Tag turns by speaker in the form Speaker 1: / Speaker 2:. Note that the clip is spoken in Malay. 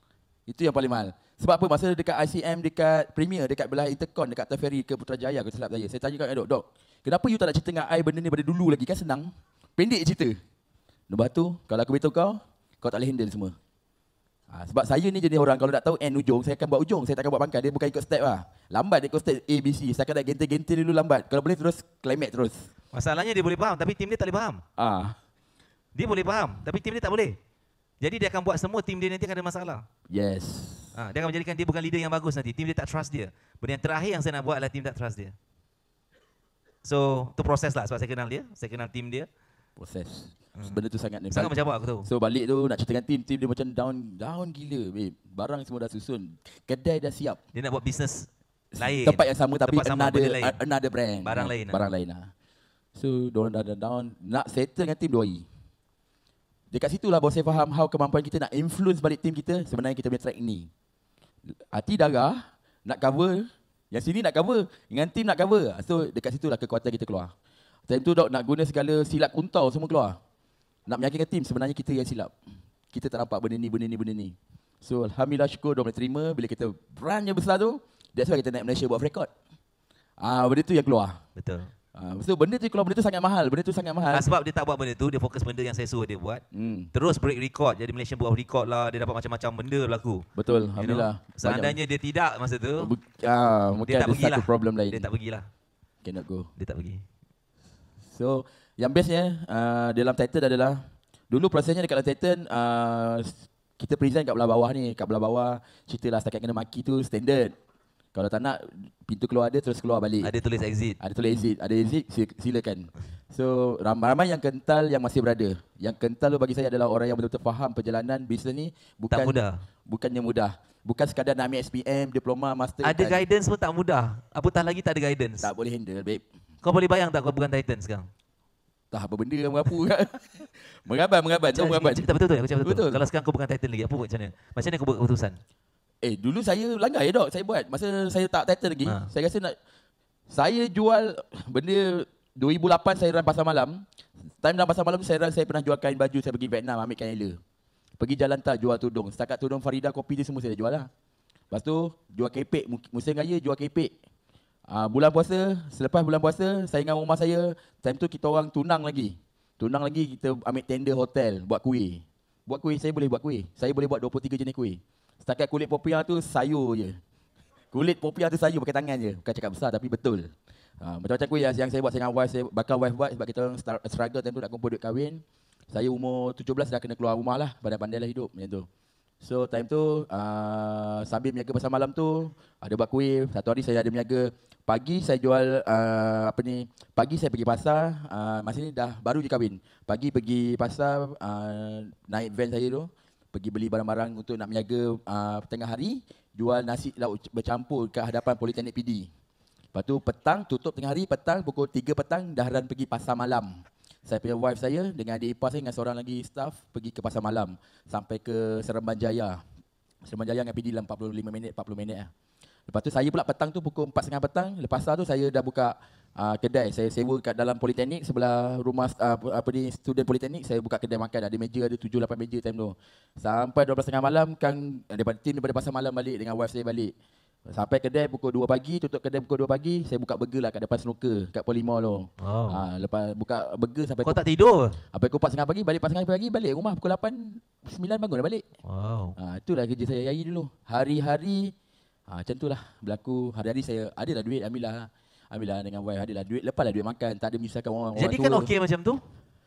Speaker 1: Itu yang paling mahal. Sebab apa? Masa dekat ICM, dekat Premier, dekat belah Intercon, dekat Teferi ke Putrajaya, aku silap saya. Saya tanya kat dok, dok, kenapa you tak nak cerita dengan I benda ni pada dulu lagi? Kan senang. Pendek cerita. Lepas tu, kalau aku beritahu kau, kau tak boleh handle semua. Ha, sebab saya ni jenis orang, kalau tak tahu end ujung, saya akan buat ujung. Saya tak akan buat pangkal. Dia bukan ikut step lah. Lambat dia ikut step A, B, C. Saya akan nak gentil-gentil dulu lambat. Kalau boleh terus, climax terus.
Speaker 2: Masalahnya dia boleh faham tapi tim dia tak boleh faham.
Speaker 1: Ah,
Speaker 2: Dia boleh faham tapi tim dia tak boleh. Jadi dia akan buat semua tim dia nanti akan ada masalah.
Speaker 1: yes.
Speaker 2: Ha, dia akan menjadikan dia bukan leader yang bagus nanti. Tim dia tak trust dia. Benda yang terakhir yang saya nak buat adalah tim tak trust dia. So, tu proses lah sebab saya kenal dia. Saya kenal tim dia.
Speaker 1: Proses. Benda tu sangat.
Speaker 2: Sangat macam apa aku tahu.
Speaker 1: So balik tu nak cerita dengan tim, tim dia macam down down gila babe. Barang semua dah susun. Kedai dah siap.
Speaker 2: Dia nak buat bisnes lain.
Speaker 1: Tempat yang sama tapi
Speaker 2: Tempat sama,
Speaker 1: another
Speaker 2: lain.
Speaker 1: another brand.
Speaker 2: Barang
Speaker 1: Ah,
Speaker 2: lain lah.
Speaker 1: Barang lain lah. So diorang dah, dah down nak settle dengan tim dua hari. Dekat situ lah saya faham how kemampuan kita nak influence balik tim kita sebenarnya kita punya track ni. Hati darah nak cover yang sini nak cover dengan tim nak cover. So dekat situ lah kekuatan kita keluar. Time tu dok nak guna segala silap kuntau semua keluar. Nak meyakinkan tim sebenarnya kita yang silap. Kita tak nampak benda ni, benda ni, benda ni. So Alhamdulillah syukur dia boleh terima bila kita brand yang besar tu. That's why kita naik Malaysia buat record. Ah benda tu yang keluar.
Speaker 2: Betul.
Speaker 1: Ah so benda tu keluar benda tu sangat mahal. Benda tu sangat mahal.
Speaker 2: Ha, sebab dia tak buat benda tu, dia fokus benda yang saya suruh dia buat.
Speaker 1: Hmm,
Speaker 2: Terus break record. Jadi Malaysia buat record lah. Dia dapat macam-macam benda berlaku.
Speaker 1: betul.
Speaker 2: You know?
Speaker 1: Alhamdulillah.
Speaker 2: Seandainya dia tidak masa tu,
Speaker 1: ah, mungkin
Speaker 2: dia tak
Speaker 1: ada
Speaker 2: pergilah.
Speaker 1: satu problem lain.
Speaker 2: Dia tak pergilah.
Speaker 1: Cannot go.
Speaker 2: Dia tak pergi.
Speaker 1: So yang bestnya uh, dalam Titan adalah dulu prosesnya dekat dalam Titan uh, kita present kat belah bawah ni, kat belah bawah ceritalah setakat kena maki tu standard. Kalau tak nak pintu keluar ada terus keluar balik.
Speaker 2: Ada tulis exit.
Speaker 1: Ada tulis exit, ada exit sil- silakan. So ramai-ramai yang kental yang masih berada. Yang kental tu bagi saya adalah orang yang betul-betul faham perjalanan bisnes ni bukan
Speaker 2: Tak mudah.
Speaker 1: bukannya mudah. Bukan sekadar nak ambil SPM, diploma, master.
Speaker 2: Ada
Speaker 1: kan.
Speaker 2: guidance pun tak mudah. Apatah lagi tak ada guidance.
Speaker 1: Tak boleh handle, babe.
Speaker 2: Kau boleh bayang tak kau bukan Titan sekarang?
Speaker 1: Tak apa benda yang merapu kan. meraban, meraban. Tahu meraban.
Speaker 2: Cakap betul-betul. Aku cakap betul.
Speaker 1: Betul.
Speaker 2: Kalau sekarang kau bukan Titan lagi, apa buat macam mana? Macam mana kau buat keputusan?
Speaker 1: Eh, dulu saya langgar ya dok. Saya buat. Masa saya tak title lagi,
Speaker 2: Ha.
Speaker 1: saya rasa nak... Saya jual benda 2008 saya run pasar malam. Time dalam pasar malam saya run, saya pernah jual kain baju. Saya pergi Vietnam ambil kain ela. Pergi jalan tak jual tudung. Setakat tudung Farida, kopi dia semua saya dah jual lah. Lepas tu jual kepek. Mu- Musim raya jual kepek. Uh, bulan puasa, selepas bulan puasa, saya dengan rumah saya, time tu kita orang tunang lagi. Tunang lagi kita ambil tender hotel, buat kuih. Buat kuih, saya boleh buat kuih. Saya boleh buat 23 jenis kuih. Setakat kulit popiah tu sayur je. Kulit popiah tu sayur pakai tangan je. Bukan cakap besar tapi betul. Uh, macam-macam kuih yang, saya buat saya dengan wife, saya bakal wife buat sebab kita orang struggle time tu nak kumpul duit kahwin. Saya umur 17 dah kena keluar rumah lah, pandai-pandai lah hidup macam tu. So time tu uh, sambil berniaga pasar malam tu ada buat kuih. Satu hari saya ada berniaga pagi saya jual uh, apa ni pagi saya pergi pasar uh, masa ni dah baru je kahwin. Pagi pergi pasar uh, naik van saya tu pergi beli barang-barang untuk nak berniaga uh, tengah hari jual nasi lauk bercampur ke hadapan Politeknik PD. Lepas tu petang tutup tengah hari petang pukul 3 petang dah pergi pasar malam. Saya punya wife saya dengan adik ipar saya dengan seorang lagi staff pergi ke pasar malam sampai ke Seremban Jaya. Seremban Jaya dengan PD dalam 45 minit 40 minit lah. Lepas tu saya pula petang tu pukul 4.30 petang lepas tu saya dah buka uh, kedai. Saya sewa kat dalam politeknik sebelah rumah uh, apa ni student politeknik saya buka kedai makan ada meja ada 7 8 meja time tu. Sampai 12.30 malam kan daripada tim daripada pasar malam balik dengan wife saya balik. Sampai kedai pukul 2 pagi, tutup kedai pukul 2 pagi, saya buka burger lah kat depan snooker, kat Polimall tu.
Speaker 2: Oh.
Speaker 1: Ha, lepas buka burger sampai
Speaker 2: Kau tak tidur?
Speaker 1: Sampai pukul 4.30 pagi, balik 4.30 pagi, balik rumah pukul 8, 9 bangun dah balik.
Speaker 2: Wow.
Speaker 1: Ha, itulah kerja saya hari dulu. Hari-hari, ha, macam tu lah berlaku. Hari-hari saya adalah duit, ambillah. Ambillah dengan wife, adalah duit. Lepaslah duit makan, tak ada menyusahkan orang, orang
Speaker 2: Jadi
Speaker 1: tua.
Speaker 2: kan okey macam tu?